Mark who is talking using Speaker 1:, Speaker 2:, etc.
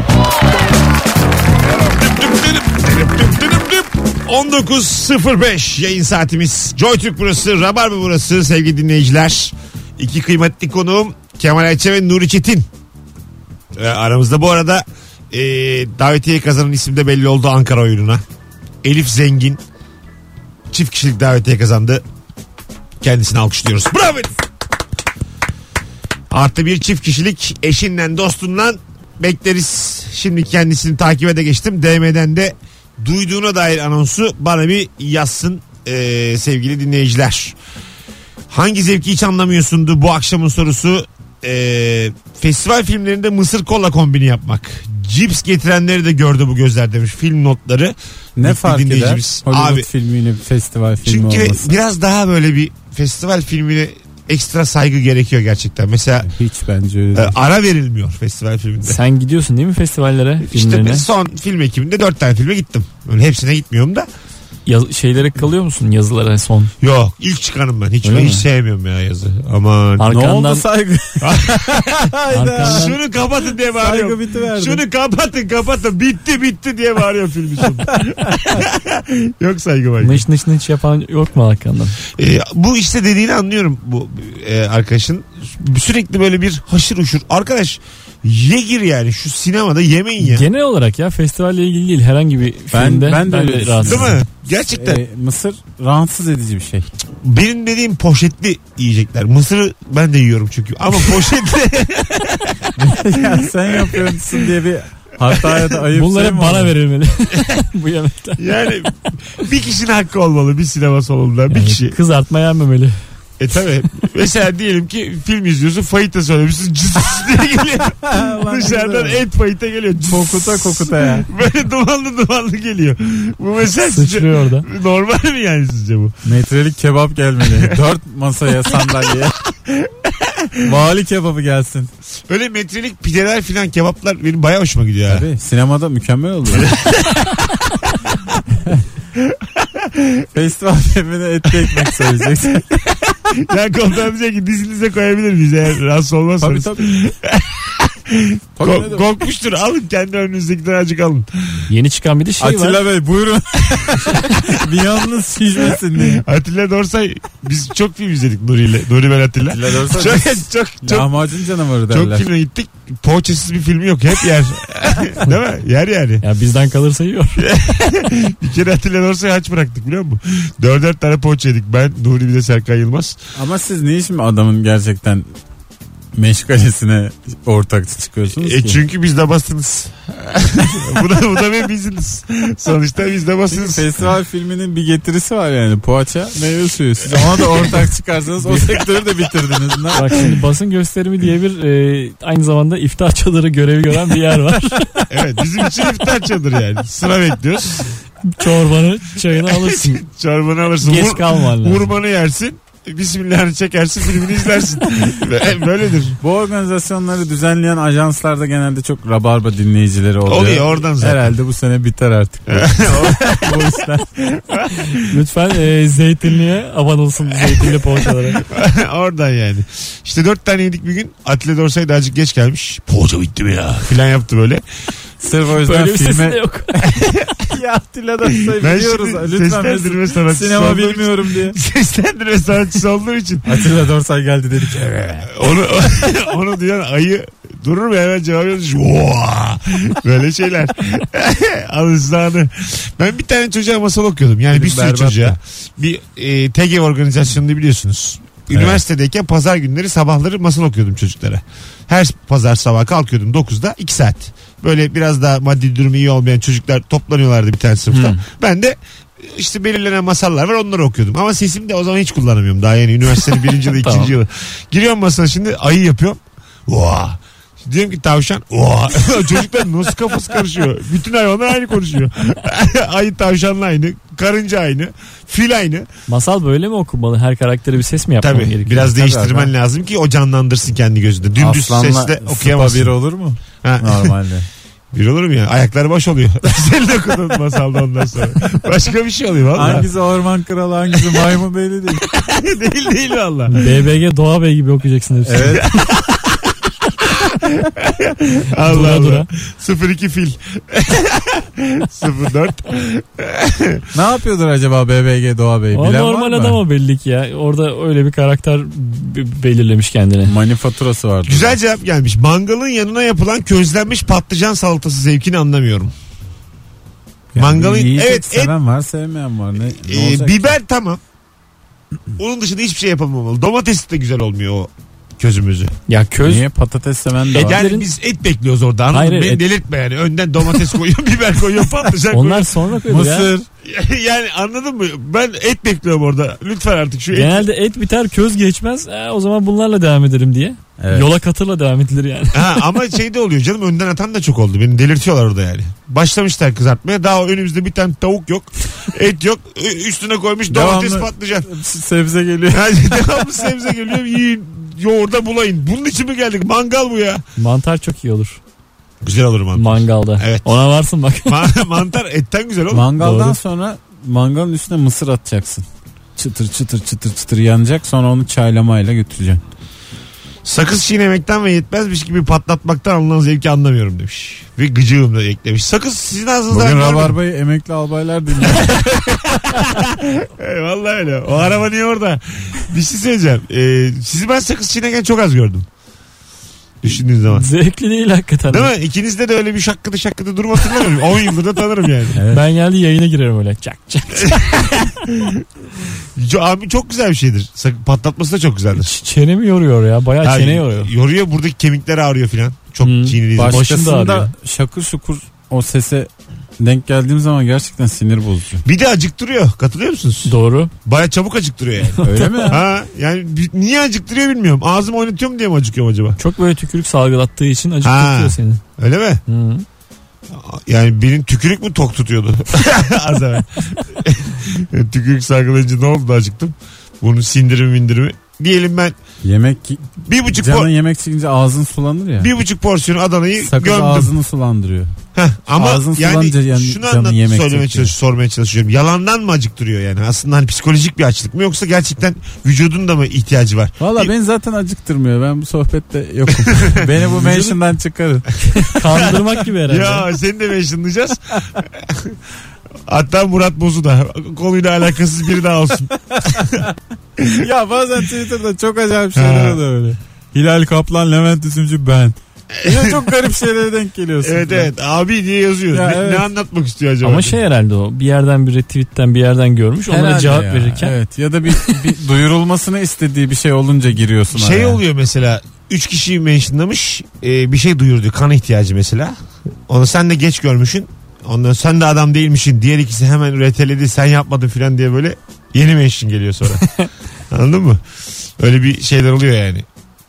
Speaker 1: Düp düp düp düp düp. 19.05 yayın saatimiz. JoyTürk burası, Rabarba burası sevgili dinleyiciler. İki kıymetli konuğum Kemal Ayça ve Nuri Çetin. Ee, aramızda bu arada e, davetiye kazanan isim de belli oldu Ankara oyununa. Elif Zengin çift kişilik davetiye kazandı. Kendisini alkışlıyoruz. Bravo Elif. Artı bir çift kişilik eşinle dostunla bekleriz. Şimdi kendisini takibe de geçtim. DM'den de duyduğuna dair anonsu bana bir yazsın ee, sevgili dinleyiciler. Hangi zevki hiç anlamıyorsundu bu akşamın sorusu. Ee, festival filmlerinde mısır kola kombini yapmak. Cips getirenleri de gördü bu gözler demiş. Film notları.
Speaker 2: Ne
Speaker 1: Bir
Speaker 2: fark eder
Speaker 1: dinleyicimiz.
Speaker 2: Hollywood
Speaker 1: Abi-
Speaker 2: filmiyle bir festival filmi
Speaker 1: Çünkü
Speaker 2: olması?
Speaker 1: biraz daha böyle bir festival filmine ekstra saygı gerekiyor gerçekten. Mesela
Speaker 2: Hiç bence öyle
Speaker 1: e,
Speaker 2: değil.
Speaker 1: ara verilmiyor festival filminde.
Speaker 2: Sen gidiyorsun değil mi festivallere?
Speaker 1: İşte
Speaker 2: filmlerine?
Speaker 1: ben son film ekibinde dört tane filme gittim. Öyle hepsine gitmiyorum da.
Speaker 2: Yaz- şeylere kalıyor musun yazılara son?
Speaker 1: Yok ilk çıkanım ben. Hiç,
Speaker 2: Öyle
Speaker 1: ben hiç
Speaker 2: mi?
Speaker 1: sevmiyorum ya yazı. Aman.
Speaker 2: Arkandan,
Speaker 3: Ne oldu saygı?
Speaker 2: arkandan
Speaker 1: Şunu kapatın diye
Speaker 3: saygı
Speaker 1: bağırıyorum.
Speaker 3: bitiverdi.
Speaker 1: Şunu kapatın kapatın. Bitti bitti diye bağırıyor film için. Yok saygı var.
Speaker 2: nış nış nış yapan yok mu arkandan?
Speaker 1: E, bu işte dediğini anlıyorum bu e, arkadaşın. Sürekli böyle bir haşır uşur. Arkadaş ye gir yani şu sinemada yemeyin ya.
Speaker 2: Genel olarak ya festivalle ilgili değil herhangi bir
Speaker 3: Ben-
Speaker 2: filmde
Speaker 3: ben de öyle düşünüyorum.
Speaker 1: Değil
Speaker 2: rahatsızım.
Speaker 1: mi? Gerçekten.
Speaker 3: Ee, mısır rahatsız edici bir şey.
Speaker 1: Benim dediğim poşetli yiyecekler. Mısırı ben de yiyorum çünkü. Ama poşetli.
Speaker 3: ya sen yapıyorsun diye bir hata ya da ayıp
Speaker 2: Bunlar
Speaker 3: şey mi
Speaker 2: hep bana
Speaker 3: olur?
Speaker 2: verilmeli. Bu yemekler.
Speaker 1: yani bir kişinin hakkı olmalı bir sinema salonunda. Bir
Speaker 2: Yani
Speaker 1: kişi.
Speaker 2: Kızartma yenmemeli.
Speaker 1: E tabi. Mesela diyelim ki film izliyorsun. Fayita söylemişsin. Cız diye geliyor.
Speaker 3: Lan
Speaker 1: Dışarıdan
Speaker 3: güzel.
Speaker 1: et fayita geliyor. Cız.
Speaker 3: Kokuta kokuta ya.
Speaker 1: Böyle dumanlı dumanlı geliyor. Bu mesela sizce
Speaker 2: Sıçrıyor orada.
Speaker 1: normal mi yani sizce bu?
Speaker 3: Metrelik kebap gelmeli. Dört masaya sandalye. Vali kebabı gelsin.
Speaker 1: Öyle metrelik pideler filan kebaplar benim bayağı hoşuma gidiyor. ha.
Speaker 3: Tabii sinemada mükemmel olur. Festival yemeğine etli ekmek söyleyeceksin.
Speaker 1: Yani komutanım diyecek ki dizinize koyabilir miyiz eğer rahatsız
Speaker 3: tabii
Speaker 1: olmazsanız.
Speaker 3: tabii. tabii ne
Speaker 1: Ko-
Speaker 3: demek?
Speaker 1: korkmuştur alın kendi önünüzdekinden azıcık alın.
Speaker 2: Yeni çıkan bir de şey var.
Speaker 3: Atilla Bey buyurun. bir yalnız şişmesin diye.
Speaker 1: Atilla Dorsay biz çok film izledik Nuri ile. Nuri ben Atilla.
Speaker 3: Atilla Dorsay
Speaker 1: Çok
Speaker 3: biz-
Speaker 1: çok çok,
Speaker 3: Lahmacun canavarı
Speaker 1: çok
Speaker 3: derler.
Speaker 1: filme gittik. Poğaçasız bir filmi yok. Hep yer. Değil mi? Yer yani.
Speaker 2: Ya bizden kalırsa yiyor.
Speaker 1: Bir kere Atilla Dorsay'ı aç bıraktık biliyor musun? Dörder tane poğaça yedik. Ben, Nuri bir de Serkan Yılmaz.
Speaker 3: Ama siz niye şimdi adamın gerçekten meşgalesine ortak çıkıyorsunuz
Speaker 1: E
Speaker 3: ki?
Speaker 1: çünkü biz de bastınız. bu da, bu da benim biziniz. Sonuçta biz de
Speaker 3: Çünkü
Speaker 1: bastınız.
Speaker 3: festival filminin bir getirisi var yani poğaça meyve suyu. Siz ona da ortak çıkarsanız o sektörü de bitirdiniz. Ne-
Speaker 2: Bak şimdi basın gösterimi diye bir e, aynı zamanda iftar çadırı görevi gören bir yer var.
Speaker 1: Evet bizim için iftar çadır yani. Sıra bekliyoruz.
Speaker 2: Çorbanı çayını alırsın.
Speaker 1: Çorbanı alırsın.
Speaker 2: Geç
Speaker 1: Vur,
Speaker 2: kalman lazım.
Speaker 1: vurmanı yersin. Bismillahını çekersin filmini izlersin. Ve- e, Böyledir.
Speaker 3: Bu organizasyonları düzenleyen ajanslarda genelde çok rabarba dinleyicileri oluyor.
Speaker 1: Oluyor oradan zaten.
Speaker 3: Herhalde bu sene biter artık. bu işler.
Speaker 2: Lütfen e, zeytinliğe aman olsun bu zeytinli poğaçalara.
Speaker 1: oradan yani. İşte dört tane yedik bir gün. Atilla Dorsay da azıcık geç gelmiş. Poğaça bitti mi ya? Filan yaptı böyle.
Speaker 3: Sırf o yüzden
Speaker 2: Böyle bir sesi de
Speaker 3: filme...
Speaker 2: yok.
Speaker 3: ya Atilla da
Speaker 1: Ben
Speaker 3: biliyoruz.
Speaker 1: şimdi
Speaker 3: Lütfen biz
Speaker 1: seslendirme sanatçısı
Speaker 3: sinema
Speaker 1: olduğum için-
Speaker 3: bilmiyorum diye.
Speaker 1: Seslendirme sanatçısı olduğum için.
Speaker 3: Atilla Dorsay geldi dedi ki
Speaker 1: Onu, onu duyan ayı durur mu hemen cevap yazmış. "Vaa!" Böyle şeyler. Alışlarını. Ben bir tane çocuğa masal okuyordum. Yani bir
Speaker 3: Benim
Speaker 1: sürü
Speaker 3: berbat
Speaker 1: çocuğa.
Speaker 3: da.
Speaker 1: Bir e, TG organizasyonunu biliyorsunuz. Üniversitedeyken pazar günleri sabahları masal okuyordum çocuklara. Her pazar sabah kalkıyordum 9'da 2 saat. Böyle biraz daha maddi durumu iyi olmayan çocuklar toplanıyorlardı bir tane sınıfta. Ben de e, işte belirlenen masallar var onları okuyordum. Ama sesimi de o zaman hiç kullanamıyorum. Daha yeni üniversitenin birinci yılı ikinci
Speaker 2: Tamam.
Speaker 1: yılı. Giriyorum masaya şimdi ayı yapıyorum. Vaa. Diyorum ki tavşan. Vaa. Çocuklar nasıl kafası karışıyor. Bütün hayvanlar aynı konuşuyor. ayı tavşanla aynı. Karınca aynı. Fil aynı.
Speaker 2: Masal böyle mi okunmalı? Her karaktere bir ses mi yapmam
Speaker 1: Tabii
Speaker 2: gerekiyor?
Speaker 1: biraz
Speaker 3: Tabii
Speaker 1: değiştirmen
Speaker 3: abi.
Speaker 1: lazım ki o canlandırsın kendi gözünde. Dümdüz
Speaker 3: Aslanla
Speaker 1: sesle
Speaker 3: sıpa bir
Speaker 1: okuyamazsın.
Speaker 3: olur mu
Speaker 1: Ha.
Speaker 3: normalde?
Speaker 1: Bir olurum ya. Ayakları boş oluyor. Senin okuduğun masalda ondan sonra. Başka bir şey oluyor valla.
Speaker 3: Hangisi orman kralı hangisi maymun belli değil.
Speaker 1: değil değil valla.
Speaker 2: BBG Doğa Bey gibi okuyacaksın hepsini.
Speaker 3: Evet.
Speaker 1: Allah
Speaker 2: Dura dura.
Speaker 1: Allah. 02 fil. 04.
Speaker 3: ne yapıyordur acaba BBG Doğa Bey?
Speaker 2: O
Speaker 3: Bilen
Speaker 2: normal
Speaker 3: var mı?
Speaker 2: adam o belli ki ya. Orada öyle bir karakter b- belirlemiş kendine.
Speaker 3: Manifaturası var.
Speaker 1: Güzel cevap gelmiş. Mangalın yanına yapılan közlenmiş patlıcan salatası zevkini anlamıyorum. mangalın-
Speaker 3: yiyecek
Speaker 1: evet, et-
Speaker 3: Seven var sevmeyen var. Ne, ne
Speaker 1: Ee,
Speaker 3: olacak?
Speaker 1: biber tamam. Onun dışında hiçbir şey yapamamalı. Domates de güzel olmuyor o közümüzü.
Speaker 2: Ya köz
Speaker 3: Niye patates seven de
Speaker 2: Eder-
Speaker 3: var.
Speaker 1: Yani
Speaker 2: Etlerin-
Speaker 1: biz et bekliyoruz orada. Anladın
Speaker 2: Hayır,
Speaker 1: mı? Beni
Speaker 2: et-
Speaker 1: delirtme yani. Önden domates koyuyor, biber koyuyor, patlıcan
Speaker 2: onlar sonra koyulur ya.
Speaker 3: Mısır.
Speaker 1: koyuyor. yani anladın mı? Ben et bekliyorum orada. Lütfen artık şu et.
Speaker 2: Genelde et biter köz geçmez. E, o zaman bunlarla devam ederim diye.
Speaker 3: Evet.
Speaker 2: Yola katırla devam edilir yani.
Speaker 1: Ha, ama şey de oluyor canım önden atan da çok oldu. Beni delirtiyorlar orada yani. Başlamışlar kızartmaya. Daha önümüzde bir tane tavuk yok. Et yok. Ü- Üstüne koymuş domates
Speaker 3: Devamlı-
Speaker 1: patlıcan.
Speaker 3: Sebze geliyor.
Speaker 1: Yani devamlı sebze geliyor. Yiyin. Yoğurda bulayın. Bunun için mi geldik? Mangal bu ya.
Speaker 2: Mantar çok iyi olur
Speaker 1: Güzel olur mantar.
Speaker 2: mangalda.
Speaker 1: Evet.
Speaker 2: Ona varsın bak.
Speaker 1: Ma- mantar etten güzel olur.
Speaker 3: Mangaldan
Speaker 2: Doğru.
Speaker 3: sonra mangalın üstüne mısır atacaksın. Çıtır çıtır çıtır çıtır yanacak sonra onu çaylamayla götüreceksin.
Speaker 1: Sakız çiğnemekten ve yetmezmiş gibi patlatmaktan alınan zevki anlamıyorum demiş. Ve gıcığım da eklemiş. Sakız sizin ağzınızdan
Speaker 3: Bugün
Speaker 1: görmedim.
Speaker 3: Rabarbayı emekli albaylar dinliyor.
Speaker 1: E, vallahi öyle. O araba niye orada? Bir şey söyleyeceğim. E, sizi ben sakız çiğnerken çok az gördüm. Düşündüğün zaman.
Speaker 2: Zevkli değil hakikaten.
Speaker 1: Değil mi? İkinizde de öyle bir şakkıdı şakkıdı durum hatırlamıyorum. 10 yıldır da tanırım yani.
Speaker 3: Evet.
Speaker 2: Ben geldi yayına girerim öyle. Çak çak.
Speaker 1: Co- Abi çok güzel bir şeydir. Sak- Patlatması da çok güzeldir.
Speaker 2: Ç- Çenemi yoruyor ya. Bayağı
Speaker 1: Ha,
Speaker 2: çene yoruyor.
Speaker 1: Yoruyor buradaki kemikler ağrıyor filan. Çok
Speaker 2: Hmm.
Speaker 1: çiğnediği zaman.
Speaker 2: Baş-
Speaker 3: Başkasında
Speaker 2: ağrıyor.
Speaker 3: şakır şukur o sese denk geldiğim zaman gerçekten sinir bozucu.
Speaker 1: Bir de acıktırıyor. Katılıyor musunuz?
Speaker 2: Doğru.
Speaker 1: Baya çabuk acıktırıyor yani.
Speaker 3: Öyle mi?
Speaker 1: ha yani bi- niye acıktırıyor bilmiyorum. Ağzımı oynatıyorum diye mi acıkıyorum acaba?
Speaker 2: Çok böyle tükürük salgılattığı için acı
Speaker 1: Ha.
Speaker 2: tutuyor seni.
Speaker 1: Öyle mi?
Speaker 2: Hı.
Speaker 1: Yani benim tükürük mü tok tutuyordu? Az evvel. E, tükürük sargılayınca ne oldu da acıktım? Bunun sindirimi mindirimi. Diyelim ben
Speaker 3: Yemek ki-
Speaker 1: bir buçuk,
Speaker 3: canın
Speaker 1: por-
Speaker 3: yemek çıkınca ağzın sulanır ya.
Speaker 1: bir buçuk porsiyon Adana'yı
Speaker 3: Sakız
Speaker 1: gömdüm.
Speaker 3: ağzını sulandırıyor.
Speaker 1: Heh, ama
Speaker 3: ağzın
Speaker 1: yani
Speaker 3: sulanınca yani
Speaker 1: şunu
Speaker 3: canın
Speaker 1: anlat,
Speaker 3: yemek
Speaker 1: söylemeye
Speaker 3: çekiyor.
Speaker 1: çalış, sormaya çalışıyorum. Yalandan mı acıktırıyor yani? Aslında hani psikolojik bir açlık mı yoksa gerçekten vücudun da mı ihtiyacı var?
Speaker 3: Valla
Speaker 1: Bir-
Speaker 3: beni zaten acıktırmıyor. Ben bu sohbette yokum. beni bu mansion'dan çıkarın.
Speaker 2: Kandırmak gibi herhalde.
Speaker 1: Ya seni de mentionlayacağız. Hatta Murat Bozu da konuyla alakasız biri daha olsun.
Speaker 3: ya bazen Twitter'da çok acayip şeyler
Speaker 1: Ha.
Speaker 3: oluyor öyle. Hilal Kaplan, Levent Üzümcü ben. Yine çok garip şeylere denk geliyorsun.
Speaker 1: evet evet abi diye yazıyor.
Speaker 3: Ya
Speaker 1: ne,
Speaker 3: evet.
Speaker 1: ne anlatmak istiyor acaba?
Speaker 2: Ama şey herhalde o. Bir yerden bir retweetten bir yerden görmüş. Onlara
Speaker 3: Herhalde
Speaker 2: cevap
Speaker 3: ya.
Speaker 2: verirken.
Speaker 3: Evet ya da bir, bir duyurulmasını istediği bir şey olunca giriyorsun.
Speaker 1: Şey
Speaker 3: araya.
Speaker 1: oluyor mesela üç kişiyi mentionlamış e, bir şey duyurdu kan ihtiyacı mesela. Onu sen de geç görmüşsün. Ondan sen de adam değilmişsin. Diğer ikisi hemen reteledi sen yapmadın filan diye böyle yeni mention geliyor sonra. Anladın mı? Öyle bir şeyler oluyor yani.